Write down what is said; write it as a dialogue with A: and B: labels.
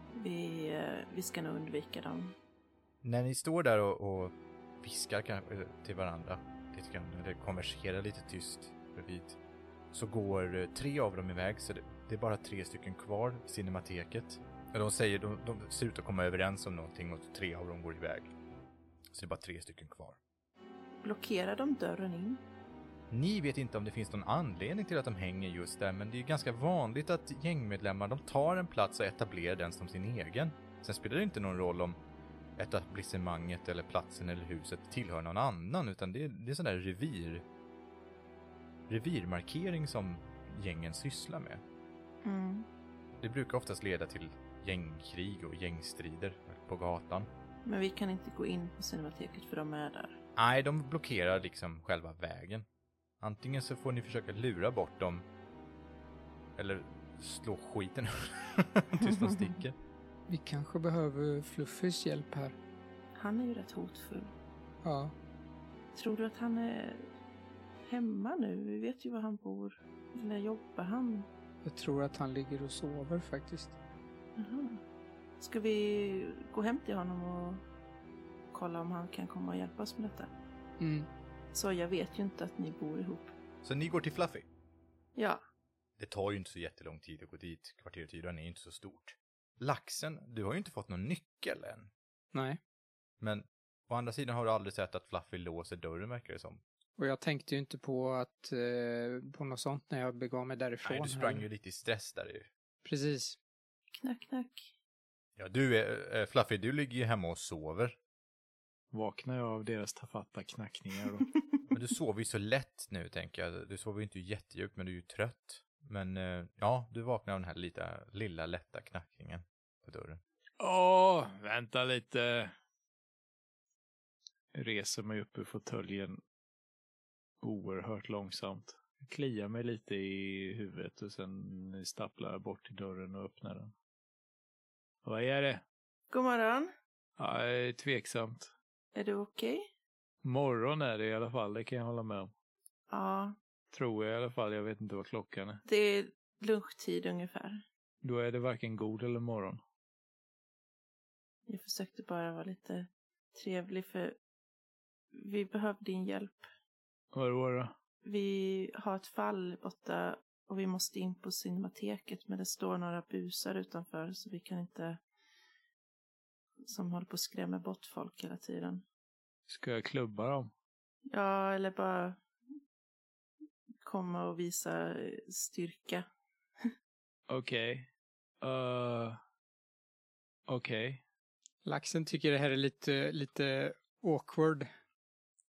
A: Vi, eh, vi ska nog undvika dem.
B: När ni står där och, och viskar kanske till varandra lite grann, eller konverserar lite tyst bredvid, så går eh, tre av dem iväg, så det, det är bara tre stycken kvar i cinemateket. Och De säger, de, de ser ut att komma överens om någonting och tre av dem går iväg. Så det är bara tre stycken kvar.
A: Blockerar de dörren in?
B: Ni vet inte om det finns någon anledning till att de hänger just där, men det är ju ganska vanligt att gängmedlemmar de tar en plats och etablerar den som sin egen. Sen spelar det inte någon roll om etablissemanget eller platsen eller huset tillhör någon annan, utan det är, det är sån där revir... revirmarkering som gängen sysslar med.
A: Mm.
B: Det brukar oftast leda till gängkrig och gängstrider på gatan.
A: Men vi kan inte gå in på cinemateket för de är där.
B: Nej, de blockerar liksom själva vägen. Antingen så får ni försöka lura bort dem. Eller slå skiten ur- tills de sticker.
C: Vi kanske behöver Fluffys hjälp här.
A: Han är ju rätt hotfull.
C: Ja,
A: Tror du att han är hemma nu? Vi vet ju var han bor. När jobbar han?
C: jag tror att han ligger och sover faktiskt.
A: Jaha. Ska vi gå hem till honom och kolla om han kan komma och hjälpa oss med detta?
C: Mm.
A: Så jag vet ju inte att ni bor ihop.
B: Så ni går till Fluffy.
A: Ja.
B: Det tar ju inte så jättelång tid att gå dit. Kvarteret Yran är ju inte så stort. Laxen, du har ju inte fått någon nyckel än.
C: Nej,
B: Men å andra sidan har du aldrig sett att Fluffy låser dörren verkar det som.
C: och jag tänkte ju inte på att eh, på något sånt när jag begav mig därifrån.
B: Nej, du sprang
C: heller.
B: ju lite i stress där ju.
C: Precis.
A: Knack, knack.
B: Ja, du är, eh, Fluffy, du ligger ju hemma och sover.
D: Vaknar jag av deras tafatta knackningar då?
B: Men du sover ju så lätt nu, tänker jag. Du sover ju inte jättedjupt, men du är ju trött. Men eh, ja, du vaknar av den här lilla, lilla lätta knackningen på dörren.
D: Åh, vänta lite. Jag reser mig upp ur fåtöljen oerhört långsamt. Kliar mig lite i huvudet och sen stapplar jag bort till dörren och öppnar den. Vad är det?
A: God morgon.
D: Ja, det är tveksamt.
A: Är du okej?
D: Morgon är det i alla fall, det kan jag hålla med om.
A: Ja.
D: Tror jag i alla fall, jag vet inte vad klockan är.
A: Det är lunchtid ungefär.
D: Då är det varken god eller morgon.
A: Jag försökte bara vara lite trevlig för vi behöver din hjälp.
D: Vadå då?
A: Vi har ett fall borta och vi måste in på cinemateket men det står några busar utanför så vi kan inte som håller på och skrämmer bort folk hela tiden.
D: Ska jag klubba dem?
A: Ja, eller bara komma och visa styrka.
D: Okej. Eh, Okej.
C: Laxen tycker det här är lite, lite awkward.